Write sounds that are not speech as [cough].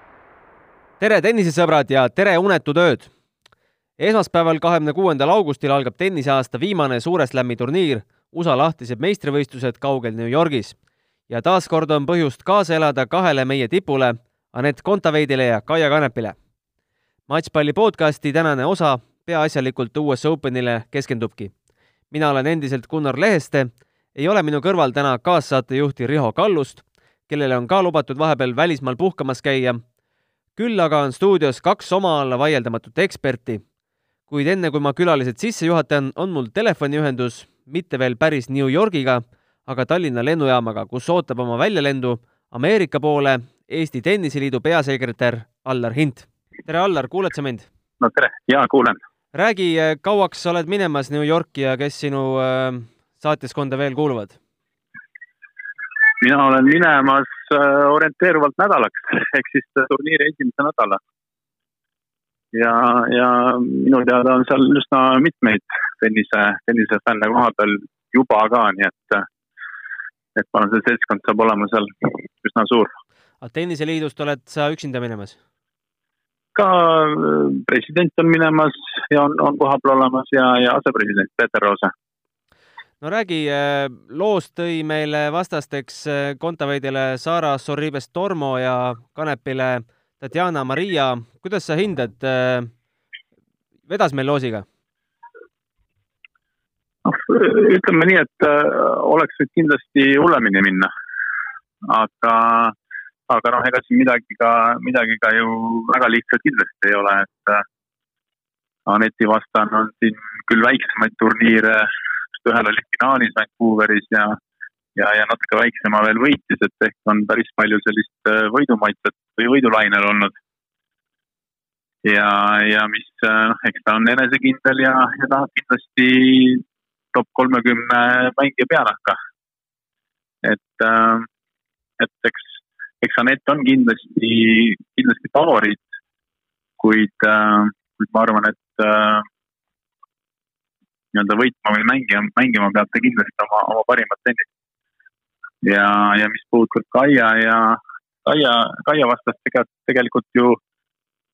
tere, tennisesõbrad ja tere unetut ööd! esmaspäeval, kahekümne kuuendal augustil algab tenniseaasta viimane Suure Slami turniir, USA lahtised meistrivõistlused kaugel New Yorgis. ja taaskord on põhjust kaasa elada kahele meie tipule, Anett Kontaveidile ja Kaia Kanepile. matšpalli podcasti tänane osa peaasjalikult US Openile keskendubki. mina olen endiselt Gunnar Leheste ei ole minu kõrval täna kaassaatejuhti Riho Kallust, kellele on ka lubatud vahepeal välismaal puhkamas käia. küll aga on stuudios kaks oma alla vaieldamatut eksperti. kuid enne, kui ma külalised sisse juhatan, on mul telefoniühendus mitte veel päris New Yorgiga, aga Tallinna lennujaamaga, kus ootab oma väljalendu Ameerika poole Eesti Tenniseliidu peasekretär Allar Hint. tere, Allar, kuuled sa mind? no tere, jaa, kuulen. räägi, kauaks sa oled minemas New Yorki ja kes sinu äh, saatjaskonda veel kuuluvad? mina olen minemas äh, orienteeruvalt nädalaks [laughs] ehk siis turniiri esimese nädala. ja, ja minu teada on seal üsna mitmeid tennise, tennisefänne koha peal juba ka, nii et, et ma arvan, see seltskond saab olema seal üsna suur. aga Tenniseliidust oled sa üksinda minemas? ka äh, president on minemas ja on, on kohapeal olemas ja, ja asepresident Peeter Roose no räägi, äh, loost tõi meile vastasteks äh, Kontaveidile Sara Sorribes Tormo ja Kanepile Tatjana Maria. kuidas sa hindad, äh, vedas meil loosiga? noh, ütleme nii, et oleks võinud kindlasti hullemini minna. aga, aga noh, ega siin midagi ka, midagi ka ju väga lihtsalt kindlasti ei ole, et Aneti vastane on siin küll väiksemaid turniire ühel oli finaalis Vancouveris ja, ja, ja natuke väiksema veel võitis, et ehk on päris palju sellist äh, võidumaitset või võidulainel olnud. ja, ja mis, noh, eks ta on enesekindel ja, ja tahab kindlasti top kolmekümne mängija peanahka. et, äh, et eks, eks Anett on kindlasti, kindlasti favoriit, kuid, kuid ma arvan, et nii-öelda võitma või mängima, mängima peab ta kindlasti oma, oma parimat tennist. ja, ja mis puudutab Kaia ja Kaia, Kaia vastast tegelikult, tegelikult ju